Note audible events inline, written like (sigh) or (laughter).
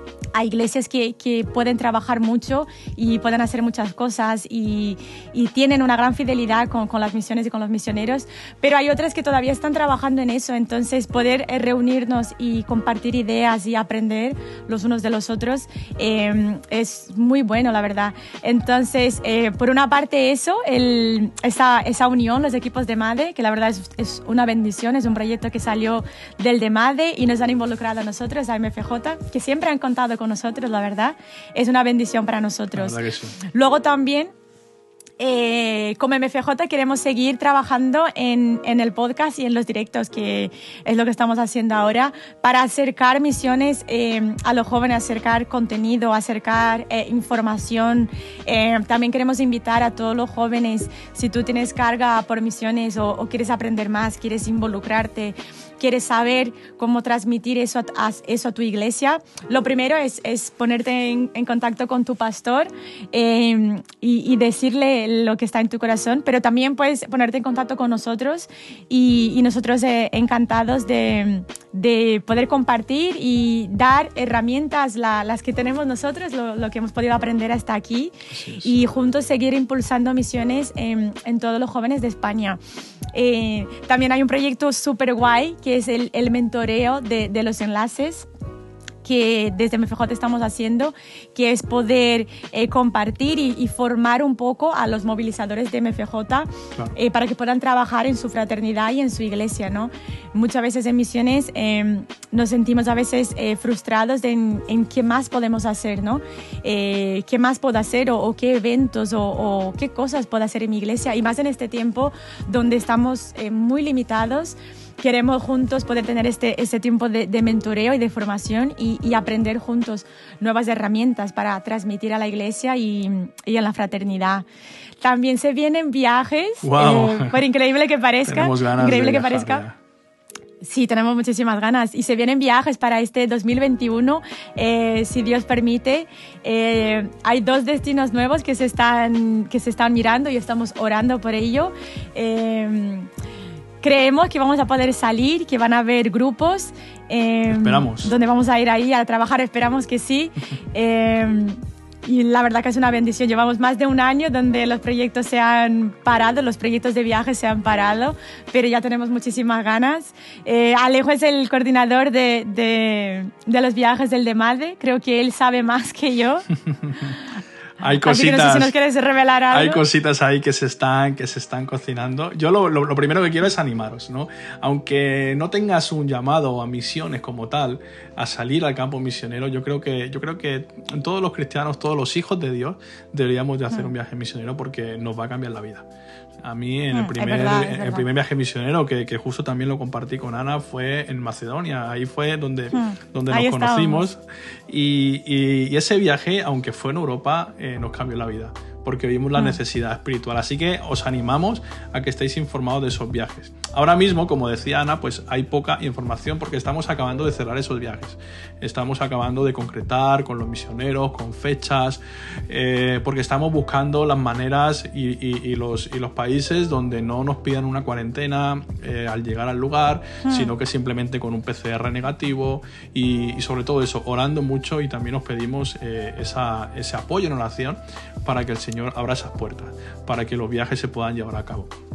hay iglesias que, pueden trabajar mucho y pueden hacer muchas cosas y, tienen una gran fidelidad con, las misiones y con los misioneros, pero hay otras que todavía están trabajando en eso, entonces poder eh, reunirnos y compartir ideas y aprender los unos de los otros eh, es muy bueno, la verdad. Entonces, eh, por una parte eso, esa, unión, los equipos de MADE, que la verdad es, es, una bendición, es un proyecto que salió del de MADE y nos han involucrado a nosotros, a MFJ, que siempre han contado con nosotros, la verdad. Es una bendición para nosotros. Luego también eh, como MFJ queremos seguir trabajando en, en, el podcast y en los directos, que es lo que estamos haciendo ahora, para acercar misiones eh, a los jóvenes, acercar contenido, acercar eh, información. también queremos invitar a todos los jóvenes, si tú tienes carga por misiones o, o quieres aprender más, quieres involucrarte, quieres saber cómo transmitir eso a, eso a tu iglesia, lo primero es, es ponerte en, en, contacto con tu pastor y, y decirle lo que está en tu corazón, pero también puedes ponerte en contacto con nosotros y, nosotros eh, encantados de, de, poder compartir y dar herramientas, las que tenemos nosotros, lo, que hemos podido aprender hasta aquí y juntos seguir impulsando misiones en, en todos los jóvenes de España. Eh, también hay un proyecto súper guay que es el, el mentoreo de, de los enlaces que desde MFJ estamos haciendo, que es poder eh, compartir y, formar un poco a los movilizadores de MFJ eh, para que puedan trabajar en su fraternidad y en su iglesia. ¿no? Muchas veces en misiones em, nos sentimos a veces eh, frustrados en, en, qué más podemos hacer, ¿no? qué más puedo hacer o, qué eventos o, o, qué cosas puedo hacer en mi iglesia. Y más en este tiempo donde estamos muy limitados queremos juntos poder tener este, este tiempo de, mentoreo y de formación y, aprender juntos nuevas herramientas para transmitir a la iglesia y, y a la fraternidad. También se vienen viajes, wow. Eh, por increíble que parezca, increíble que parezca. Sí, tenemos muchísimas ganas y se vienen viajes para este 2021, eh, si Dios permite. Eh, hay dos destinos nuevos que se están, que se están mirando y estamos orando por ello. Creemos que vamos a poder salir, que van a haber grupos. Eh, esperamos. Donde vamos a ir ahí a trabajar, esperamos que sí. (laughs) Eh, y la verdad que es una bendición. Llevamos más de un año donde los proyectos se han parado, los proyectos de viaje se han parado, pero ya tenemos muchísimas ganas. Eh, Alejo es el coordinador de, de, de, los viajes del de Madre. Creo que él sabe más que yo. (laughs) hay cositas. si nos quieres revelar algo. Hay cositas ahí que se están, que se están cocinando. Yo lo, lo, primero que quiero es animaros, ¿no? Aunque no tengas un llamado a misiones como tal, a salir al campo misionero, yo creo que, yo creo que todos los cristianos, todos los hijos de Dios, deberíamos de hacer mm. un viaje misionero porque nos va a cambiar la vida. A mí en el mm, primer, el primer viaje misionero, que, que, justo también lo compartí con Ana, fue en Macedonia. Ahí fue donde, mm, donde nos conocimos. Y, y, ese viaje, aunque fue en Europa, eh, nos cambió la vida porque vimos la mm. necesidad espiritual. Así que os animamos a que estéis informados de esos viajes. Ahora mismo, como decía Ana, pues hay poca información porque estamos acabando de cerrar esos viajes. Estamos acabando de concretar con los misioneros, con fechas, eh, porque estamos buscando las maneras y, los, y los países donde no nos pidan una cuarentena eh, al llegar al lugar, mm. sino que simplemente con un PCR negativo y, sobre todo eso, orando mucho y también os pedimos eh, esa, ese apoyo en oración para que el Señor abra esas puertas, para que los viajes se puedan llevar a cabo.